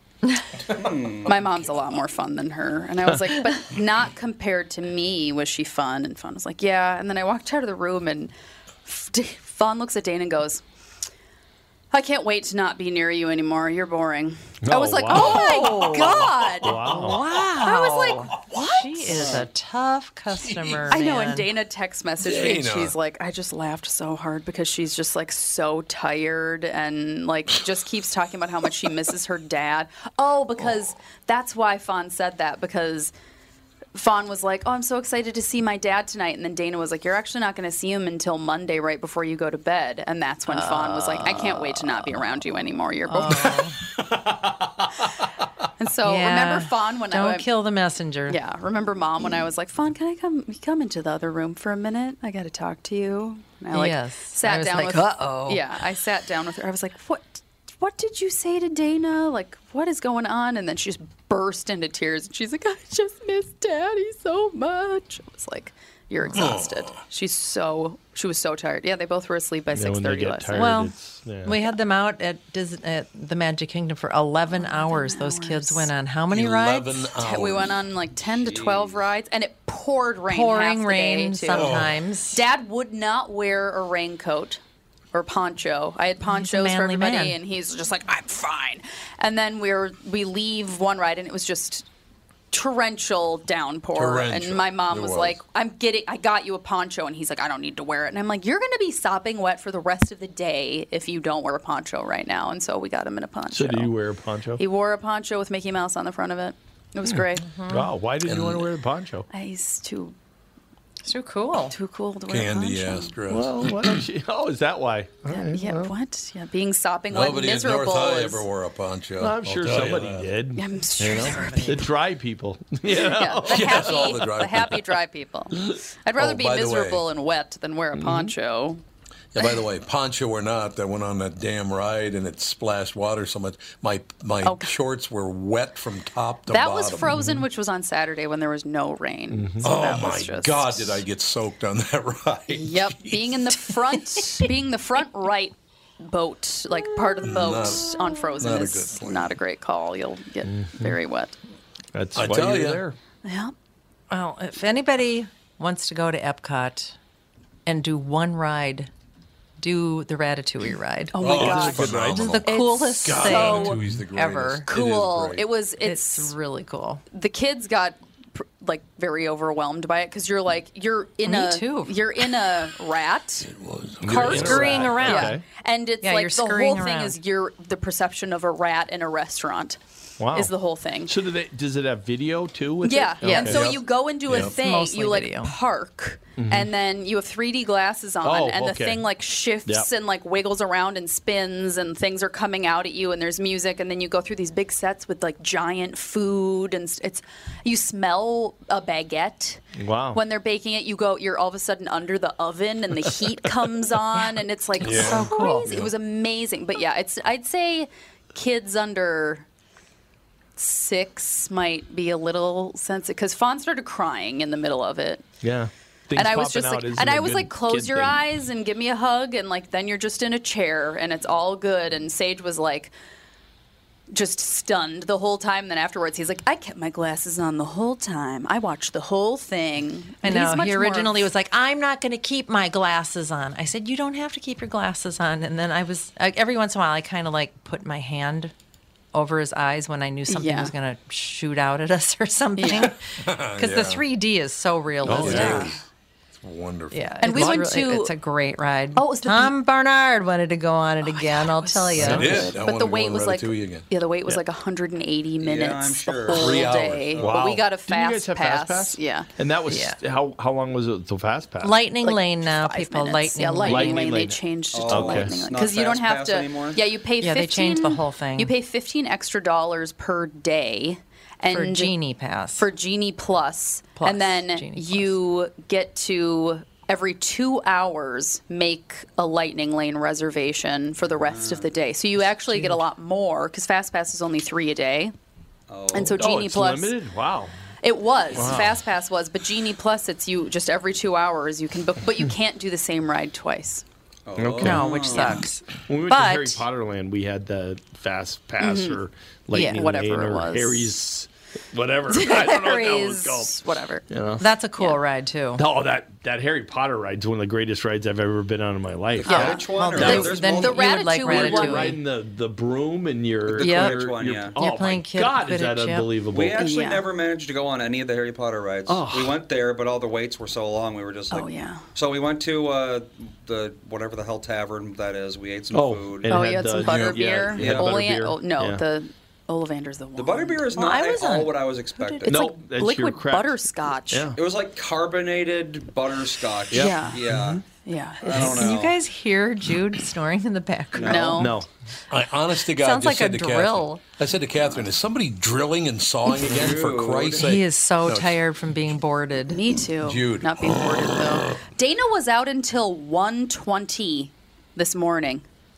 Hmm. My mom's a lot more fun than her. And I was like, but not compared to me was she fun. And Fawn was like, yeah. And then I walked out of the room and F- D- Fawn looks at Dana and goes, I can't wait to not be near you anymore. You're boring. I Oh, was like, wow. oh my God. Wow. I was like, what? She is a tough customer. I know, man. and Dana text messaged me. and Dana. She's like, I just laughed so hard because she's just like so tired and like just keeps talking about how much she misses her dad. Oh, because that's why Fawn said that because Fawn was like, Oh, I'm so excited to see my dad tonight. And then Dana was like, You're actually not going to see him until Monday, right before you go to bed. And that's when Fawn was like, I can't wait to not be around you anymore. You're both. Oh. and so remember Fawn when Don't I went. kill the messenger. Yeah, remember mom when I was like, "Fawn, can I come you come into the other room for a minute? I got to talk to you." And I like Yes. sat I was down like, with "Uh-oh." Yeah, I sat down with her. I was like, "What what did you say to Dana? Like, what is going on?" And then she just burst into tears and she's like, "I just miss daddy so much." I was like, Oh. "You're exhausted." She's so she was so tired. Yeah, they both were asleep by Yeah, when they 6:30 get last tired, night. Well, it's- We had them out at, Dis- at the Magic Kingdom for 11 hours. Those kids went on how many rides? Te- We went on like 10 to 12 rides and it poured rain. Pouring half the rain day, too. sometimes. Dad would not wear a raincoat or poncho. I had ponchos for manly everybody man. and he's just like, I'm fine. And then we are we leave one ride and it was just torrential downpour Torrential. and my mom It was, was. like i'm getting i got you a poncho and he's like i don't need to wear it and i'm like you're gonna be sopping wet for the rest of the day if you don't wear a poncho right now and so we got him in a poncho So do you wear a poncho? he wore a poncho with Mickey Mouse on the front of it. It Hmm. was great. Wow, why did you want to wear the poncho? uh-huh. I- He's too. too cool. Too cool to wear a Candy poncho. ass dress. Well, why don't you? Oh, is that why? All Yeah, right, yeah, well. what? Yeah, being sopping wet and Nobody in North miserable. High is- ever wore a poncho. Well, I'm sure somebody did. I'm sure there were the dry people. You Yeah, know? the happy, the, happy dry people. I'd rather Oh, be by the way. Mm-hmm. miserable and wet than wear a poncho. Yeah, by the way, poncho or not, I went on that damn ride and it splashed water so much. My my shorts were wet from top to Oh. That bottom. Mm-hmm. was frozen, which was on Saturday when there was no rain. Mm-hmm. So oh that my was just God, did I get soaked on that ride? Yep, being in the front, being the front right boat, like part of the boat Not- on Frozen not a is good Mm-hmm. not a great call. You'll get very wet. That's I why Oh, tell you're ya. there. Yeah. Well, if anybody wants to go to Epcot and do one ride, do the Ratatouille ride. Oh my Oh, God. this is This is phenomenal. the coolest God, thing Ratatouille's the greatest. It ever. is Cool. great. It was- It's, really cool. The kids got pr- like very overwhelmed by it because you're like you're in Me a too. you're in a rat You're in a Scurrying rat. around. Yeah. Okay. and it's Yeah, like you're the whole scurrying thing around. is you're the perception of a rat in a restaurant. Wow. Is the whole thing. So do they, does it have video too? With yeah, it? and Okay. so you go into Yep. a thing, Mostly you like video. park, Mhm. and then you have 3D glasses on, Oh, and the okay. thing like shifts Yep. and like wiggles around and spins, and things are coming out at you, and there's music, and then you go through these big sets with like giant food, and s- it's you smell a baguette. Wow. When they're baking it, you go. You're all of a sudden under the oven, and the heat comes on, and it's like Yeah. so So cool. crazy. It was amazing, but yeah, it's. I'd say kids under six might be a little sensitive because Fawn started crying in the middle of it. yeah. things and I was popping just out like, isn't and a I was good like, close kid your thing. eyes and give me a hug, and like then you're just in a chair and it's all good. And Sage was like, just stunned the whole time. Then afterwards, he's like, I kept my glasses on the whole time. I watched the whole thing. I And know. he's much He more- originally was like, I'm not going to keep my glasses on. I said, You don't have to keep your glasses on. And then I was, I, every once in a while, I kind of like put my hand over his eyes when I knew something Yeah. was going to shoot out at us or something. Because the 3D is so realistic. Oh, yeah. It's wonderful. Oh, Yeah, And we it's went really- to- It's a great ride. Oh, Tom Barnard wanted to go on Oh, it again. I'll tell you. so It is. good. I But wanna the go wait on was like, Ratatouille again. yeah, the wait was like 180 minutes I'm sure. the whole Three hours. day. But Wow. we got a Didn't you guys fast have pass. fast pass? Yeah. And that was how how long was it till fast pass? Lightning Lane now, people. minutes. Lightning, Yeah, Oh, Lightning Lane. Lightning Lane, they Lane. changed it to Oh, okay. Lightning Lane. because you don't have to. Yeah, you pay. Yeah, 15, they changed the whole thing. You pay fifteen extra dollars per day, and For Genie Pass. for Genie Plus, Plus, and then Genie you get to every two hours make a Lightning Lane reservation for the rest of the day. So you actually get a lot more because Fast Pass is only three a day. Oh. And so Genie it's Plus- limited. Wow. It was Wow. Fast Pass was, but Genie Plus, it's you just every two hours you can book, but you can't do the same ride twice. Oh. Okay. No, which sucks. When we went to But- Harry Potter Land, we had the fast pass Mhm. or lightning Yeah, whatever lane it or was. Harry's whatever. I don't know what that was Harry's- called. Whatever. You know? That's a cool ride too. Oh, that that Harry Potter ride's one of the greatest rides I've ever been on in my life. The Yeah. Quidditch one, or That Then- was- there's then multiple- the you would Ratatouille ride- one. riding the, the broom and your The Yep. Quidditch one, yeah. Oh You're my playing kid God, is that Quidditch, yep. unbelievable? We actually never managed to go on any of the Harry Potter rides. Oh. We went there, but all the waits were so long. We were just like, Oh, yeah. So we went to uh, the whatever the hell tavern that is. We ate some Oh, food. and Oh, you had some butterbeer. Yeah, Olean- oh, no, the Olivander's the one. The butterbeer is Well, not Oh, I was at all on- what I was expecting. It's like liquid butterscotch. It was like carbonated butterscotch. Yep. Yeah. Yeah. Mm-hmm. Yeah. I don't Can you know. guys hear Jude snoring in the background? I honest to God Sounds just like said a to drill. Catherine, I said to Catherine, is somebody drilling and sawing again for Christ's sake? He is so No, tired from being boarded. Me too. Jude. Not being boarded though. Dana was out until 1.20 this morning.